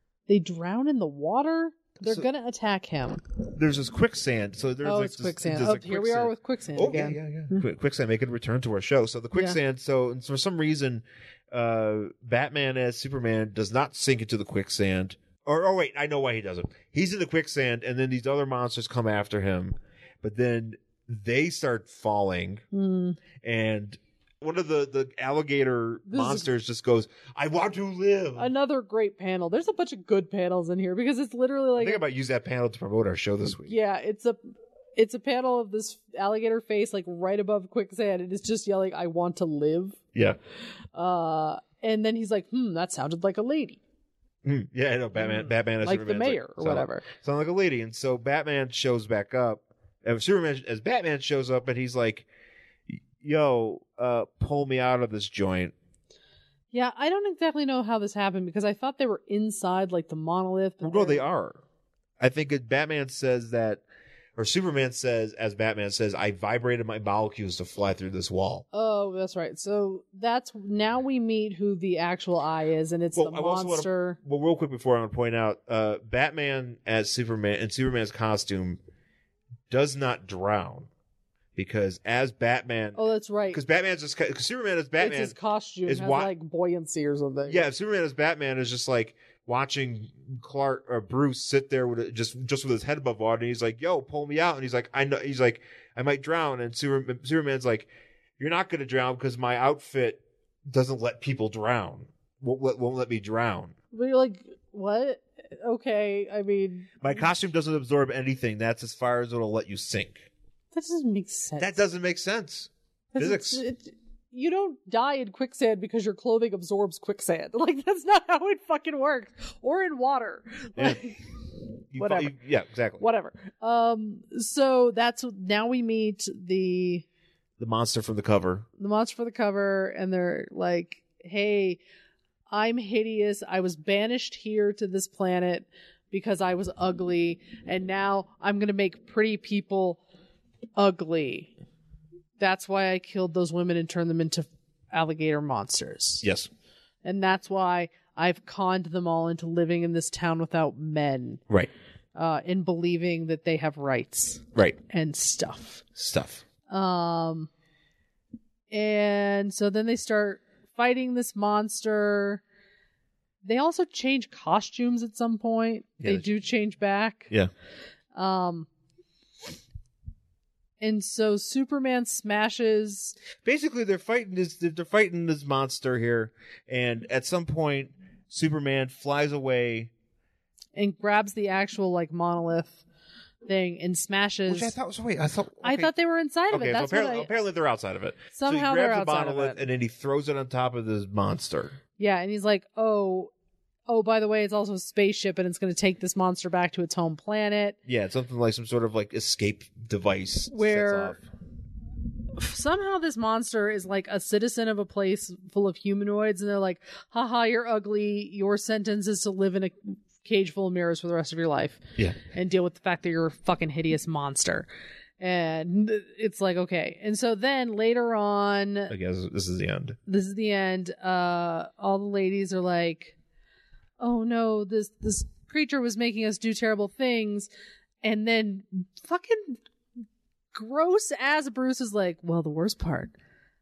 They drown in the water. They're So- gonna attack him. there's this quicksand. So there's Oh, like it's this- quicksand. there's Oh, a here we are quicksand- with quicksand Oh yeah, again. yeah, yeah. Mhm. Quick, quicksand making a return to our show. So the quicksand. So and for some reason, uh, Batman as Superman does not sink into the quicksand. Or oh wait, I know why he doesn't. He's in the quicksand, and then these other monsters come after him. But then they start falling, Mm. and one of the the alligator This is- monsters just goes, "I want to live." Another great panel. There's a bunch of good panels in here because it's literally I like think I might use that panel to promote our show this week. Yeah, it's a it's a panel of this alligator face like right above quicksand and it's just yelling, I want to live. Yeah. Uh and then he's like, hmm, that sounded like a lady. Mm, yeah, I know Batman. Mm. Batman as Like Superman's the mayor or so- whatever. sound like a lady. And so Batman shows back up. And Superman as Batman shows up, and he's like, "Yo, uh, pull me out of this joint." Yeah, I don't exactly know how this happened because I thought they were inside like the monolith. but Well, no, they're- they are. I think it, Batman says that, or Superman says, as Batman says, "I vibrated my molecules to fly through this wall." Oh, that's right. So that's now we meet who the actual eye is, and it's Well, the I also wanna- monster. Well, real quick before I want to point out, uh, Batman as Superman and Superman's costume does not drown because as Batman, Oh, that's right. because Batman's just because Superman is it's Batman his costume has is wi- like buoyancy or something. Yeah, if Superman as Batman is just like watching Clark or Bruce sit there with a, just just with his head above water, and he's like, "Yo, pull me out!" And he's like, "I know." He's like, "I might drown," and Super, Superman's like, "You're not gonna drown because my outfit doesn't let people drown. Won't let, won't let me drown. but you're like, what? Okay, I mean, My costume doesn't absorb anything. That's as far as it'll let you sink. that doesn't make sense. That doesn't make sense. That's- physics. it's- it- you don't die in quicksand because your clothing absorbs quicksand. Like that's not how it fucking works. Or in water. Yeah. Like, You, Whatever. you- yeah, exactly. whatever. Um. So that's now we meet the The monster from the cover. the monster for the cover, and they're like, "Hey, I'm hideous. I was banished here to this planet because I was ugly, and now I'm gonna make pretty people ugly. That's why I killed those women and turned them into alligator monsters. Yes. and that's why I've conned them all into living in this town without men, Right. uh, in believing that they have rights Right. and stuff." Stuff. Um, and so then they start fighting this monster. They also change costumes at some point. Yeah, they they- do change back. Yeah. Um, and so Superman smashes. basically they're fighting this they're fighting this monster here and at some point superman flies away and grabs the actual like monolith thing and smashes. Which I thought was wait, I thought I okay. thought they were inside of Okay, it. so That's what apparently, I, apparently they're outside of it. somehow so he they're grabs a outside of monolith it. and then he throws it on top of this monster. Yeah, and he's like, "Oh, oh, by the way, it's also a spaceship, and it's going to take this monster back to its home planet." Yeah, it's something like some sort of like escape device. sets Where- off. Somehow, this monster is like a citizen of a place full of humanoids, and they're like, "Haha, you're ugly. Your sentence is to live in a cage full of mirrors for the rest of your life." yeah, and deal with the fact that you're a fucking hideous monster. And it's like, okay. And so then later on, I guess this is the end. this is the end. Uh, all the ladies are like, oh no, this, this creature was making us do terrible things. And then fucking gross ass Bruce is like, well, the worst part,